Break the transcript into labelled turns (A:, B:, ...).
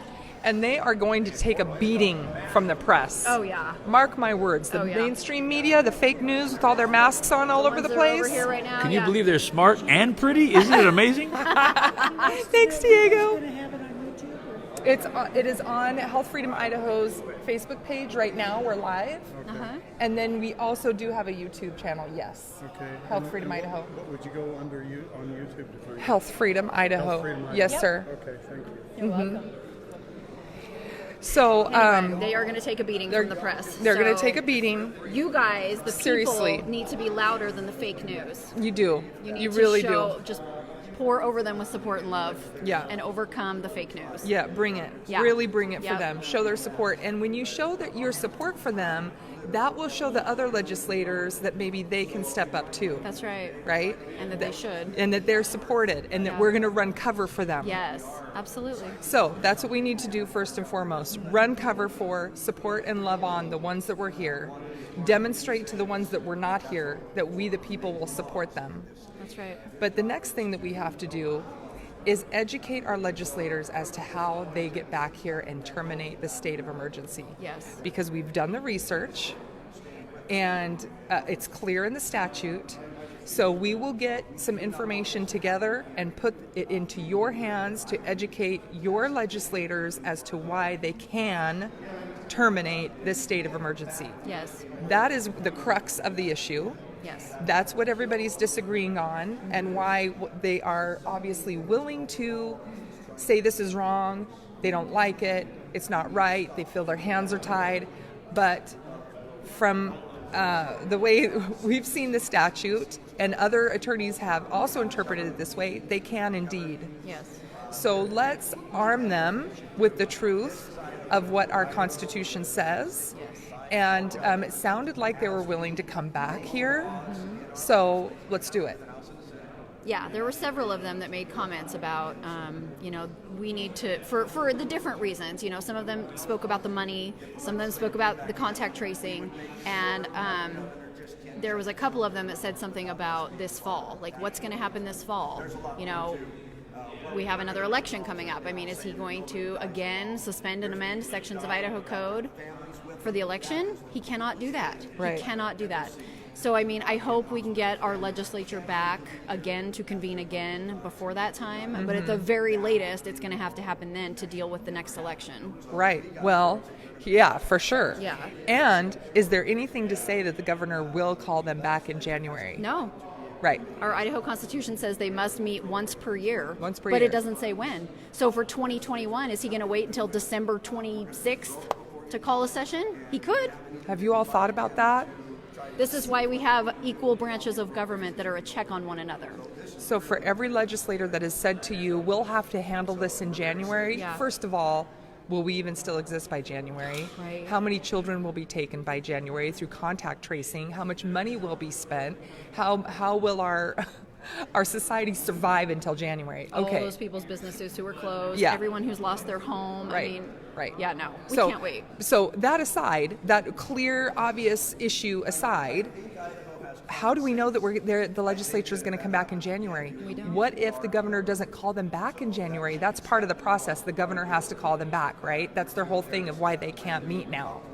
A: And they are going to take a beating from the press.
B: Oh, yeah.
A: Mark my words. The
B: Oh, yeah.
A: mainstream media, the fake news with all their masks on all over
B: Ones
A: the
B: that are over
A: place.
B: here right now,
C: Can you
B: yeah.
C: believe they're smart and pretty? Isn't it amazing?
A: Thanks, Diego. It's on, it is on Health Freedom Idaho's Facebook page right now. We're live,
B: Uh-huh.
A: and then we also do have a YouTube channel. Yes.
D: Okay.
A: Health
D: And-
A: Freedom
D: and
A: Idaho.
D: What, what would you go under you on YouTube to find?
A: Health Freedom Idaho.
D: Health Freedom Idaho.
A: Yes, sir. Mm-hmm.
D: Okay, thank you.
B: You're welcome.
A: So um,
B: Anyway, they are going to take a beating
A: they're
B: from the press.
A: They're going to
B: So
A: take a beating.
B: You guys, the
A: Seriously.
B: people, need to be louder than the fake news.
A: You do.
B: You need to
A: really
B: show, just pour over them with support and love.
A: Yeah.
B: And overcome the fake news.
A: do. Yeah, bring it.
B: Yeah.
A: Really bring it for
B: Yep.
A: them. Show their support. And when you show that your support for them, that will show the other legislators that maybe they can step up too.
B: That's right.
A: right?
B: And that they should.
A: And that they're supported and that
B: Yeah.
A: we're going to run cover for them.
B: Yes, absolutely.
A: So that's what we need to do first and foremost run cover for, support and love on the ones that were here, demonstrate to the ones that were not here that we, the people, will support them.
B: That's right.
A: But the next thing that we have to do is educate our legislators as to how they get back here and terminate the state of emergency.
B: Yes.
A: Because we've done the research and uh, it's clear in the statute. So we will get some information together and put it into your hands to educate your legislators as to why they can terminate this state of emergency.
B: Yes.
A: That is the crux of the issue.
B: Yes.
A: That's what everybody's disagreeing on, and why w- they are obviously willing to say this is wrong, they don't like it, it's not right, they feel their hands are tied. But from uh, the way we've seen the statute, and other attorneys have also interpreted it this way, they can indeed.
B: Yes.
A: So let's arm them with the truth of what our Constitution says. And um, it sounded like they were willing to come back here. So let's do it.
B: Yeah, there were several of them that made comments about, um, you know, we need to, for, for the different reasons. You know, some of them spoke about the money, some of them spoke about the contact tracing, and um, there was a couple of them that said something about this fall. Like, what's going to happen this fall? You know, we have another election coming up. I mean, is he going to again suspend and amend sections of Idaho Code for the election? He cannot do that.
A: Right.
B: He cannot do that. So, I mean, I hope we can get our legislature back again to convene again before that time. But at the very latest, it's going to have to happen then to deal with the next election.
A: Right. Well, yeah, for sure.
B: Yeah.
A: And is there anything to say that the governor will call them back in January?
B: No.
A: Right.
B: Our Idaho Constitution says they must meet once per year.
A: Once per
B: but
A: year.
B: it doesn't say when. So for 2021, is he going to wait until December 26th to call a session? He could.
A: Have you all thought about that?
B: This is why we have equal branches of government that are a check on one another.
A: So, for every legislator that has said to you, we'll have to handle this in January,
B: Yeah.
A: first of all, will we even still exist by January?
B: Right.
A: How many children will be taken by January through contact tracing? How much money will be spent? How, how will our, our society survive until January?
B: All
A: okay.
B: those people's businesses who are closed,
A: Yeah.
B: everyone who's lost their home.
A: Right.
B: I mean,
A: right.
B: Yeah, no. We
A: so,
B: can't wait.
A: So that aside, that clear, obvious issue aside, how do we know that we're there? The legislature is going to come back in January.
B: We don't.
A: What if the governor doesn't call them back in January? That's part of the process. The governor has to call them back, right? That's their whole thing of why they can't meet now.